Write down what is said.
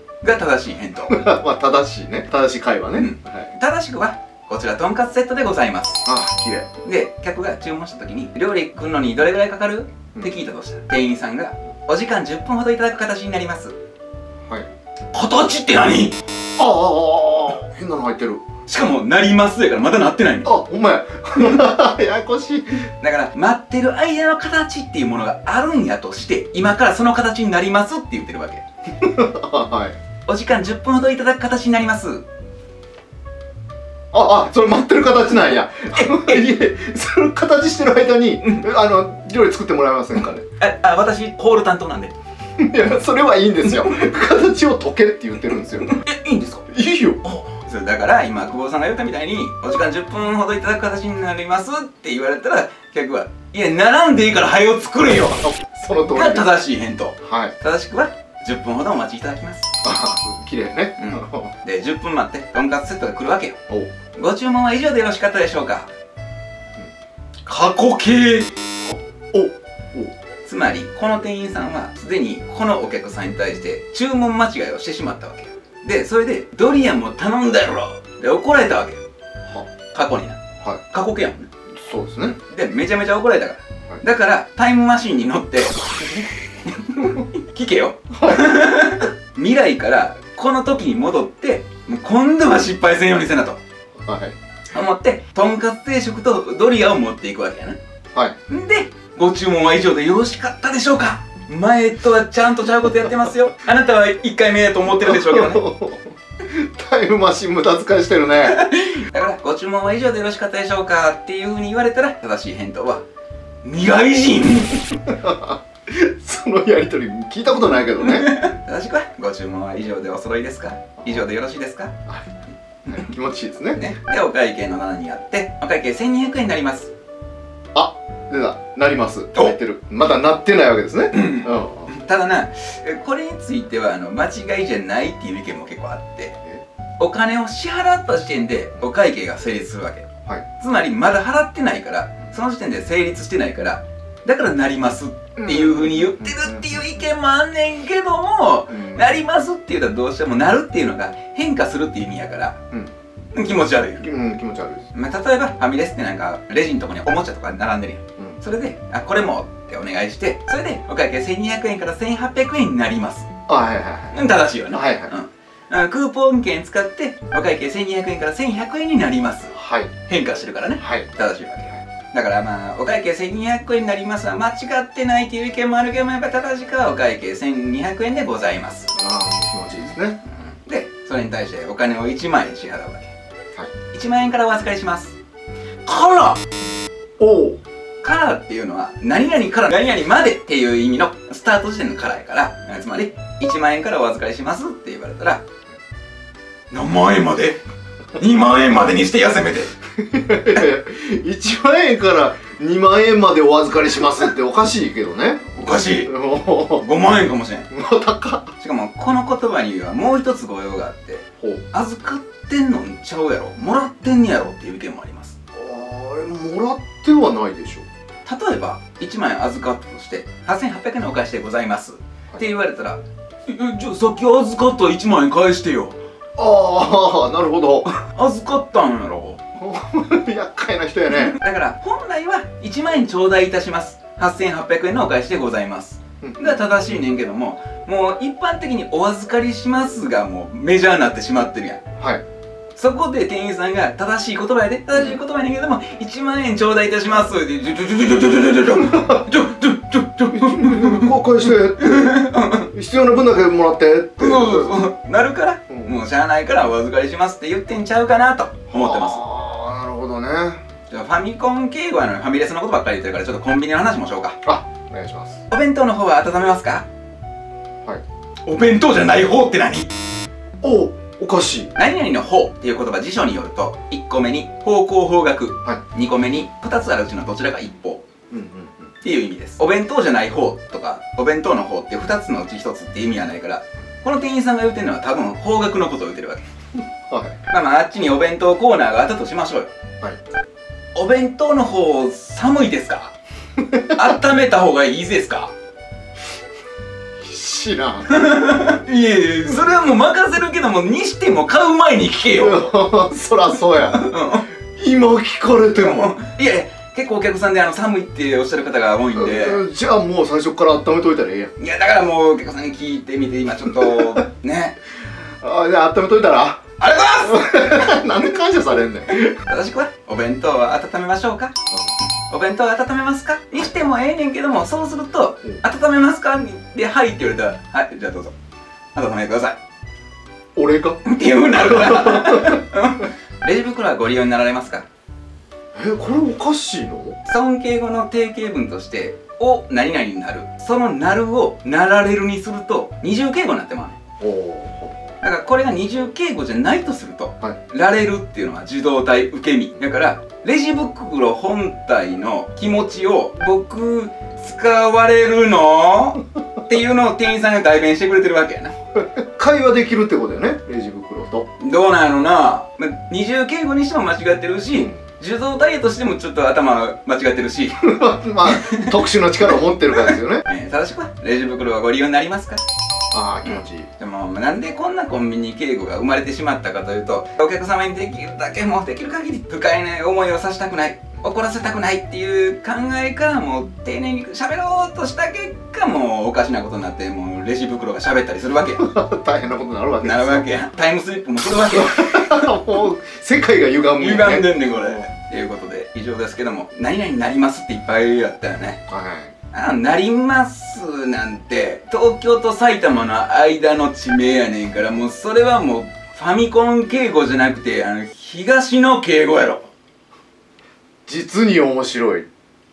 が正しい返答。まあ正しいね。正しい会話ね、うん。はい、正しくは、こちらとんかつセットでございます。あ綺麗。で、客が注文した時に、料理来るのにどれぐらいかかる？って聞いたとしたら、店員さんが、お時間10分ほどいただく形になります。はい形って何ああああ変なの入ってるしかも、なりますやからまだなってないの。あほんまや。ややこしい。だから、待ってる間の形っていうものがあるんやとして、今からその形になりますって言ってるわけ。はい。お時間10分ほどいただく形になります。ああそれ待ってる形なんや。いえその形してる間にあの料理作ってもらえませんかねあ、あ私、ホール担当なんで。いやそれはいいんですよ。形を解けって言ってるんですよ。え、いいんですか？いいよそうだから今久保さんが言ったみたいにお時間10分ほどいただく形になりますって言われたら客はいや並んでいいから早を作れよ。その通り。がです正しい返答。はい。正しくは10分ほどお待ちいただきます。あ綺麗ね、で10分待ってとんかつセットが来るわけよ。おご注文は以上でよろしかったでしょうか？過去形。お。つまりこの店員さんはすでにこのお客さんに対して注文間違いをしてしまったわけよでそれでドリアンも頼んだやろ！で怒られたわけよ。は。過去にな。はい。過去形やもんね。そうですね。でめちゃめちゃ怒られたから、はい。だからタイムマシンに乗って聞けよ。未来からこの時に戻ってもう今度は失敗せんようにせなと。はい。思ってとんかつ定食とドリアを持っていくわけやな。はい。んでご注文は以上でよろしかったでしょうか？前とはちゃんとちゃうことやってますよ。あなたは1回目やと思ってるでしょうけどね。タイムマシン無駄遣いしてるね。だからご注文は以上でよろしかったでしょうかっていうふうに言われたら正しい返答は未来人。そのやりとり聞いたことないけどね。正しくはご注文は以上でお揃いですか？以上でよろしいですか？はい。気持ちいいですね。ね。でお会計の7にあってお会計1200円になりますあ出たなります。入ってる。まだなってないわけですね。うん。ただなえこれについてはあの間違いじゃないっていう意見も結構あってお金を支払った時点でお会計が成立するわけ。はい。つまりまだ払ってないからその時点で成立してないからだからなりますっていうふうに言ってるっていう意見もあんねんけども、うん。なりますって言うたらどうしてもなるっていうのが変化するっていう意味やから、気持ち悪い。よ、うん気持ち悪いです。まあ、例えばファミレスってなんかレジのとこにおもちゃとか並んでるやんうんそれであこれもってお願いしてそれでお会計1200円から1800円になります。あはいはいはい。うん正しいよね。はいはい。うん。あクーポン券使ってお会計1200円から1100円になります。はい。変化してるからね。はい。正しいわけだからまあお会計1200円になりますは間違ってないっていう意見もあるけどもやっぱ正しくはお会計1200円でございます。ああ気持ちいいですね。でそれに対してお金を1万円支払うわけ、はい。1万円からお預かりします。から。おおからっていうのは何々から何々までっていう意味のスタート時点のからやからつまり1万円からお預かりしますって言われたら何万円まで ?2 万円までにしてやせめて。1万円から2万円までお預かりしますっておかしいけどね。おかしい。おお5万円かもしれん。またか。しかもこの言葉にはもう一つご用があってほう。預かってんのんちゃうやろもらってんねやろっていう意見もあります。あれもらってはないでしょ例えば1万円預かったとして8800円のお返しでございます、って言われたら「えじゃあさっき預かった1万円返してよ。ああなるほど。預かったんやろ。厄介な人やね。だから本来は1万円頂戴いたします。8800円のお返しでございます。が正しいねんけどももう一般的にお預かりしますがもうメジャーになってしまってるやん。はいそこで店員さんが正しい言葉やで正しい言葉やねんけども1万円頂戴いたします。ってちょちょちょちょちょちょちょちょちょちょちょこ返して必要な分だけもらってってそうそうそうなるからうんもうしゃあないからお預かりしますって言ってんちゃうかなと思ってますああなるほどねじゃあファミコン敬語やのにファミレスのことばっかり言ってるからちょっとコンビニの話もしようかあお願いしますお弁当の方は温めますかはいお弁当じゃない方って何おうおかしい。何々の方っていう言葉辞書によると1個目に方向方角、は2個目に2つあるうちのどちらか一方？うんうんっていう意味です。お弁当じゃない方とかお弁当の方って2つのうち1つって意味はないからこの店員さんが言ってるのは多分方角のことを言ってるわけ。うんはい。まあまああっちにお弁当コーナーがあったとしましょうよ。はい。お弁当の方寒いですか？温めた方がいいですか？知らんいやいやそれはもう任せるけどもにしても買う前に聞けよ。そらそうや。う今聞かれても。ん。いやいや結構お客さんであの寒いっておっしゃる方が多いんで。うんじゃあもう最初から温めといたらええやん。いやだからもうお客さんに聞いてみて今ちょっとね。あじゃあ温めといたら？ありがとうございます。なんで感謝されんねん。正しくはお弁当は温めましょうかお弁当は温めますか？にしてもええねんけどもそうするとうん。温めますか？で「はい」って言われたら「はいじゃあどうぞ。温めてください。俺が」っていうふうになるから レジ袋はご利用になられますか？えこれおかしいの？尊敬語の定型文として「お何々になる」その「なる」を「なられる」にすると二重敬語になってまうねん。おおだからこれが二重敬語じゃないとするとはい「られる」っていうのは受動体受け身。だからレジ袋本体の気持ちを「僕使われるの? 」っていうのを店員さんが代弁してくれてるわけやな。会話できるってことよねレジ袋と。どうなんやろな、まあ、二重敬語にしても間違ってるし受動体としてもちょっと頭間違ってるし、まあ特殊な力を持ってるからですよね。えー正しくはレジ袋はご利用になりますか？ああ気持ちいい。でもなんでこんなコンビニ敬語が生まれてしまったかというとお客様にできるだけもうできる限り不快な思いをさせたくない。怒らせたくないっていう考えからもう丁寧に喋ろうとした結果もうおかしなことになってもうレジ袋が喋ったりするわけ。や 大変なことになるわけなるわけ。やタイムスリップもするわけ。や もう世界が歪むね。歪んでんねんこれ。ということで以上ですけども何々になりますっていっぱいあったよね。はい。あなりますなんて。東京と埼玉の間の地名やねんからもうそれはもうファミコン敬語じゃなくてあの東の敬語やろ。実に面白い。